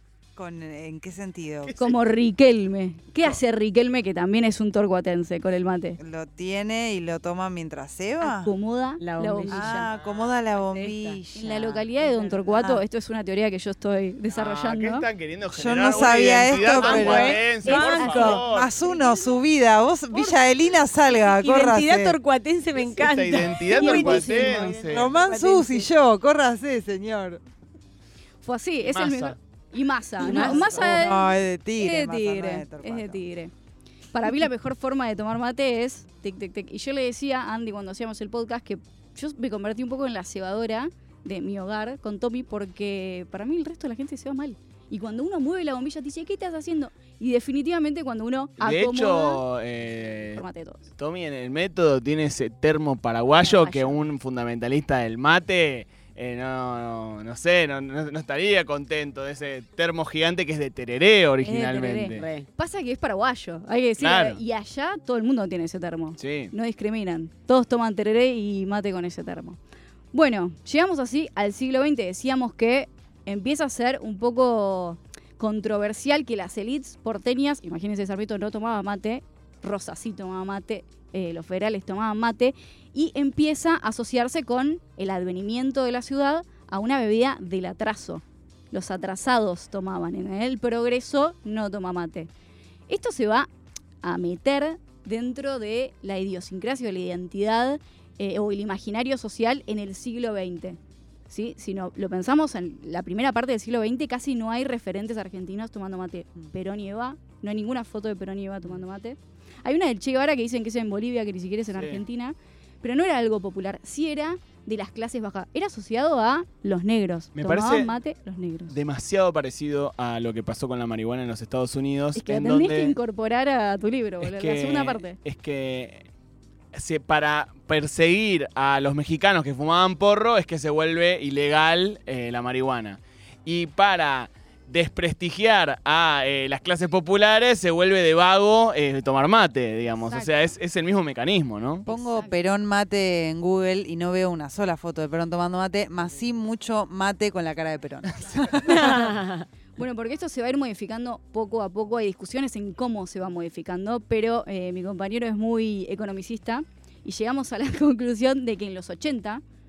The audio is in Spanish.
Con, ¿En qué sentido? Como Riquelme. ¿Qué hace Riquelme, que también es un torcuatense con el mate? ¿Lo tiene y lo toma mientras ceba? Acomoda La la bombilla. bombilla. Ah, acomoda la Esta. bombilla. En la localidad de Don Torcuato, esto es una teoría que yo estoy Ah, ¿Qué desarrollando. están queriendo Yo generar no una sabía identidad esto, pero- por Banco. favor. Más uno, su vida. Vos, Villa Elina, salga, Identidad córrase. torcuatense me Esta encanta. identidad Buenísimo. torcuatense. Román Sus y yo, córrase, señor. Fue así, es el mejor. Y masa. Y ¿no? masa. Masa No, es de es tigre. de Massa, no tigre. de Es de tigre. Para mí la mejor forma de tomar mate es tic, tic, tic. Y yo le decía a Andy cuando hacíamos el podcast que yo me convertí un poco en la cebadora de mi hogar con Tommy porque para mí el resto de la gente se va mal. Y cuando uno mueve la bombilla te dice, ¿qué estás haciendo? Y definitivamente cuando uno De acomoda, hecho, eh, por mate de todos. Tommy en el método tiene ese termo paraguayo Paraguayo. que un fundamentalista del mate, eh, no, no, no sé, no, no- no estaría contento de ese termo gigante que es de tereré originalmente. tereré. Pasa que es paraguayo, hay que decir. Claro. Y allá todo el mundo tiene ese termo. Sí. No discriminan. Todos toman tereré y mate con ese termo. Bueno, llegamos así al siglo XX. Decíamos que empieza a ser un poco controversial que las elites porteñas, imagínense, Sarmiento no tomaba mate, Rosa sí tomaba mate, eh, los federales tomaban mate, y empieza a asociarse con el advenimiento de la ciudad a una bebida del atraso. Los atrasados tomaban, en el progreso no toma mate. Esto se va a meter dentro de la idiosincrasia o la identidad eh, o el imaginario social en el siglo XX. ¿sí? Si no, lo pensamos en la primera parte del siglo XX, casi no hay referentes argentinos tomando mate. Perón y Eva, no hay ninguna foto de Perón y Eva tomando mate. Hay una del Che Guevara que dicen que es en Bolivia, que ni siquiera es en Sí. Argentina, pero no era algo popular. Sí era de las clases bajas. Era asociado a los negros. Me Tomaban parece mate los negros. Demasiado parecido a lo que pasó con la marihuana en los Estados Unidos. es que en donde que incorporar a tu libro, es que, la segunda parte. Es que se- para perseguir a los mexicanos que fumaban porro es que se vuelve ilegal eh, la marihuana. Y para desprestigiar a eh, las clases populares se vuelve de vago eh, tomar mate, digamos. O sea, es, es el mismo mecanismo, ¿no? Pongo Exacto. Perón mate en Google y no veo una sola foto de Perón tomando mate, más sí mucho mate con la cara de Perón. Bueno, porque esto se va a ir modificando poco a poco. Hay discusiones en cómo se va modificando, pero eh, mi compañero es muy economicista y llegamos a la conclusión de que en los 80,